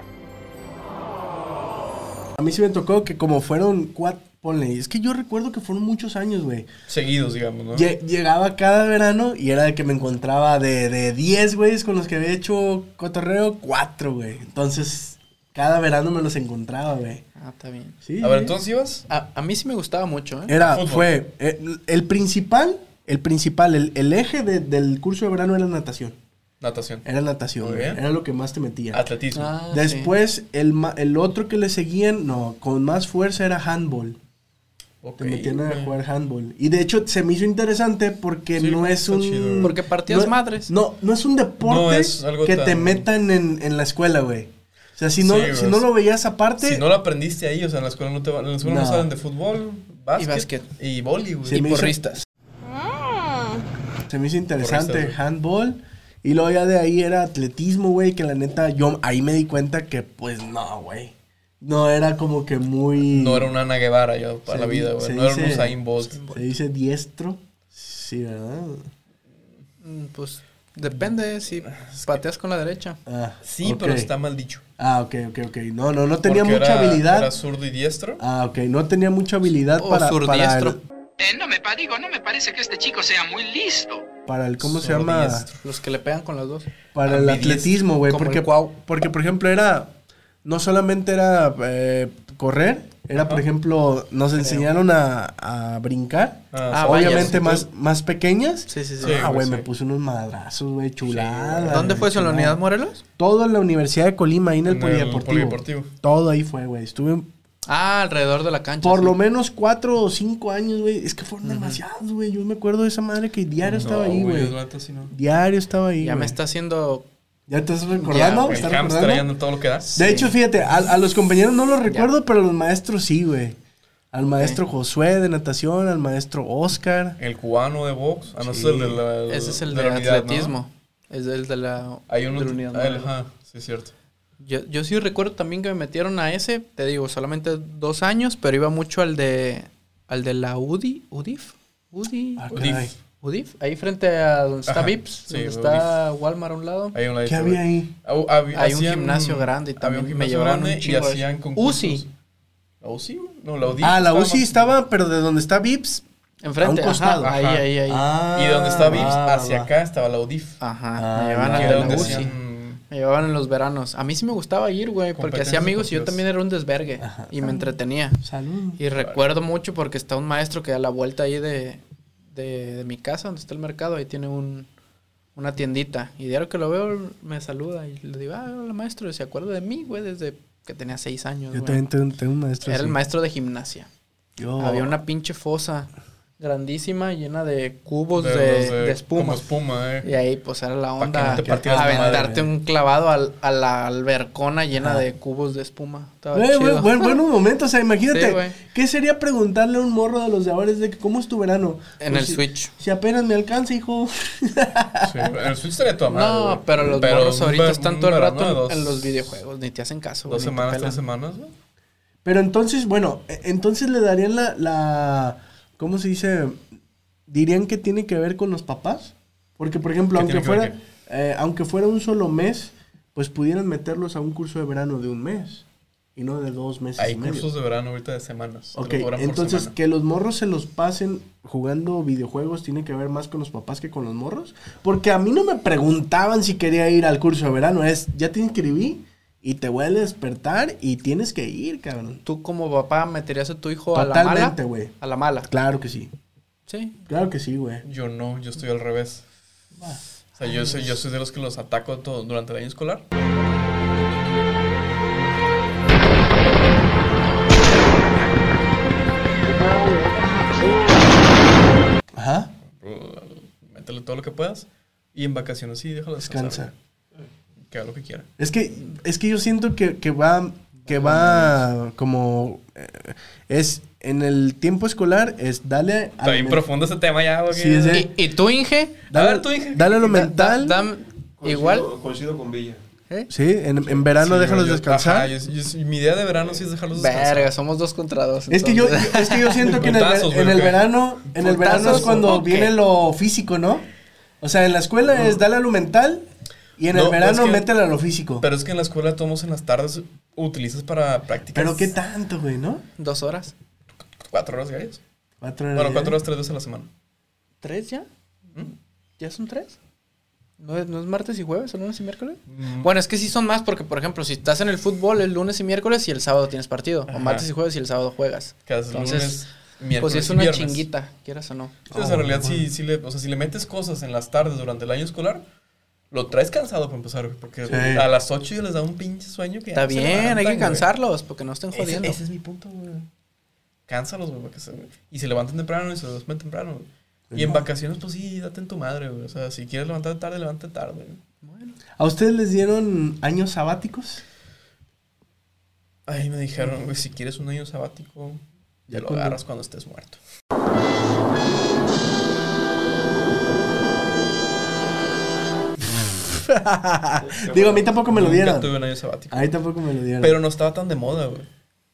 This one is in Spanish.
A mí sí me tocó que como fueron cuatro, ponle, es que yo recuerdo que fueron muchos años, güey. Seguidos, digamos, ¿no? Lle- Llegaba cada verano y era de que me encontraba de de 10 güeyes con los que había hecho cotorreo, 4, güey. Entonces, cada verano me los encontraba, güey. Ah, está bien. Sí. A ver, sí. entonces ibas. A, a mí sí me gustaba mucho, ¿eh? Era, Fútbol. fue, eh, el, principal, el principal, el, el eje de- del curso de verano era natación. Natación. Era natación, Muy güey. bien. Era lo que más te metía. Atletismo. Ah, sí. Después, el, ma- el otro que le seguían, no, con más fuerza era handball. Ok, Te metían a güey. jugar handball. Y de hecho, se me hizo interesante porque Sí, no es está un... chido, güey. Porque partías no- madres. No, no es un deporte No es algo que te tan- metan en, en la escuela, güey. O sea, si no, Sí, güey, si no es- lo veías aparte... Si no lo aprendiste ahí, o sea, en la escuela no te va- en la escuela no, No. saben de fútbol, básquet y, básquet. voli, güey. Sí, y me hizo- porristas. Se me hizo interesante Correcto, güey. handball. Y luego ya de ahí era atletismo, güey, que la neta yo ahí me di cuenta que pues no, güey. No era como que muy... No era un Ana Guevara yo para Se la di- vida, güey. se No era un dice- Usain Bolt. Se dice diestro. Sí, ¿verdad? Mm, Pues depende si pateas con la derecha. Ah, Sí, ok. pero está mal dicho. Ah, ok, ok, ok. No, no, no tenía Porque mucha era- habilidad. Era zurdo y diestro. Ah, ok, no tenía mucha habilidad O para, para Oh, surdiestro. el, Eh, no me pa- digo, no me parece que este chico sea muy listo. para el, ¿cómo se Zurdo llama? diestro. Los que le pegan con las dos. Para el Ambidiestro, atletismo, güey. como Porque, el cuau. porque, por ejemplo, era. No solamente era eh, correr, era, por ejemplo, nos enseñaron a, a brincar. Ah, vaya, obviamente sí, más, más pequeñas. Sí, sí, sí. Sí, ah, güey, güey, me sí. puse unos madrazos, güey, chulada. ¿Dónde güey, fue eso? ¿En la chulada. Unidad Morelos? Todo en la Universidad de Colima, ahí en el, En el polideportivo. polideportivo. Todo ahí fue, güey. Estuve Ah, alrededor de la cancha. por sí. lo menos cuatro o cinco años, güey. Es que fueron demasiados, güey. Yo me acuerdo de esa madre que diario estaba ahí, güey. la neta sí no. Diario estaba ahí. Ya me güey. está haciendo. ¿Ya te estás recordando? güey, ¿Estás El hamster recordando? ahí anda todo lo que da. De hecho, fíjate, a, a los compañeros no los recuerdo, pero a los maestros sí, güey. Al maestro Josué de natación, al maestro Oscar. El cubano de box. Ah, no, Sí. ese es el de la. Ese es el de de, la unidad, ¿no? atletismo. Es el de la. Hay uno. de la unidad ah, el- Morelos. ajá, sí, es cierto. Yo, yo sí recuerdo también que me metieron a ese. Te digo, solamente dos años, pero iba mucho al de. Al de la UDI. ¿UDIF? UDI. Ah, Udif. caray. ¿UDIF? Ahí frente a donde está Ajá, Vips. sí, donde UDIF. está Walmart a un lado. Hay una de ¿Qué esas, había güey. ahí? Hab- hab- Hay un hacían- gimnasio grande y había un también me gimnasio llevaban grande un y chingo de hacían eso. concursos. UCI. ¿La UCI? güey? No, la UDI. Ah, la estaba UCI más- estaba, pero de donde está Vips. A Enfrente. un ajá, costado. Ah. Ahí, Ajá. ahá, ahí, ahí. Y donde está Vips, va, hacia va. acá estaba la UDIF. Ajá. Ah, me llevaban ya. al que de era la donde UCI. hacían Me llevaban en los veranos. A mí sí me gustaba ir, güey, porque hacía Competencias amigos y yo deportivas. también era un desvergue Ajá. y me entretenía. Salud. Y recuerdo mucho porque está un maestro que a la vuelta ahí de, de, de mi casa, donde está el mercado, ahí tiene un, una tiendita. Y diario que lo veo, me saluda y le digo, ah, hola maestro, ¿se acuerda de mí, güey? Desde que tenía seis años, Yo güey. también tengo, tengo un maestro. Era el así. maestro de gimnasia. Yo- Había una pinche fosa grandísima llena de cubos Pues de, los de espuma. Como espuma, eh. Y ahí pues era la Pa' que onda no te partieras la aventarte madre, un clavado al- a la albercona llena de cubos de espuma. Estaba Eh, chido. güey, buen, buen momento, o sea, Sí, imagínate, güey. ¿qué sería preguntarle a un morro de los de ahora es de que cómo es tu verano? Pues En el si- Switch. Si apenas me alcanza, hijo. Sí, güey. el Switch estaría toda madre, No, güey. pero los morros un ahorita ver- están un todo el verano de rato dos- en los videojuegos, ni te hacen caso. güey, Dos ni te semanas, pelan. tres semanas, güey. Pero entonces, bueno, e- entonces le darían la, la ¿cómo se dice? Dirían que tiene que ver con los papás, porque por ejemplo, ¿Qué aunque tiene que ver fuera eh, aunque fuera un solo mes, pues pudieran meterlos a un curso de verano de un mes y no de dos meses y Hay medio. cursos de verano ahorita de semanas. te lo Ok, cobran por entonces semana. que los morros se los pasen jugando videojuegos tiene que ver más con los papás que con los morros. Porque a mí no me preguntaban si quería ir al curso de verano. Es, ya te inscribí y te voy a despertar y tienes que ir, cabrón. Tú como papá meterías a tu hijo a la Totalmente, mala. güey. A la mala. Claro que sí. Sí. Claro que sí, güey. Yo no, yo estoy al revés. Ah. O sea, yo soy, yo soy de los que los ataco todo durante el año escolar. Ajá. Uh, Métele todo lo que puedas. Y en vacaciones sí, déjalo descansar. Descansa. güey. Que haga lo que quiera. Es que, es que yo siento que, que va, que va como eh, es en el tiempo escolar, es dale Está bien men- profundo ese tema ya, güey. Ah, Sí, es de- ¿Y, y tú, Inge? dale, A ver, tú, hija. dale a lo Da- mental. dam- Coincido- igual. Coincido con Villa. ¿Eh? Sí, en, en verano Sí, déjalos yo- descansar. ajá, yo- yo- mi idea de verano sí es dejarlos descansar. Verga, somos dos contra dos. Es que yo, entonces. es que yo siento que en el, ver- Putazos, güey, en el ok. verano, en el verano es Putazos, cuando ok. viene lo físico, ¿no? O sea, en la escuela es dale a lo mental y en No, el verano es que- métele a lo físico. Pero, Pero es que en la escuela tomos en las tardes utilizas para practicar. qué tanto, güey, ¿no? ¿Dos horas? Cuatro horas diarias. Cuatro Bueno, cuatro horas tres veces a la semana. ¿Tres ya? ¿Mm? ¿Ya son tres? ¿No es, no es martes y jueves, son lunes y miércoles? Mm. Bueno, es que sí son más porque, por ejemplo, si estás en el fútbol el lunes y miércoles y el sábado tienes partido. Ajá. O martes y jueves y el sábado juegas. Cada lunes, Entonces, miércoles pues sí es y una viernes. chinguita, quieras o no. Entonces, en Oh, realidad, sí, sí le, o sea, si le metes cosas en las tardes durante el año escolar, lo traes cansado para empezar, güey, porque Sí. a las 8 ya les da un pinche sueño que Está ya se bien, hay levantan, que güey. cansarlos porque no estén Ese- jodiendo. Ese, es mi punto, güey. Cánsalos, güey, para que se- Y se levantan temprano y se duermen temprano, güey. Y en vacaciones, pues sí, date en tu madre, güey. O sea, si quieres levantarte tarde, levántate tarde. güey. ¿A ustedes les dieron años sabáticos? Ahí me dijeron, güey, si quieres un año sabático, Ya ya lo cuando- agarras cuando estés muerto. Digo, a mí tampoco me lo Ah, Nunca dieron. tuve un año sabático. A mí tampoco me lo dieron. Pero no estaba tan de moda, güey.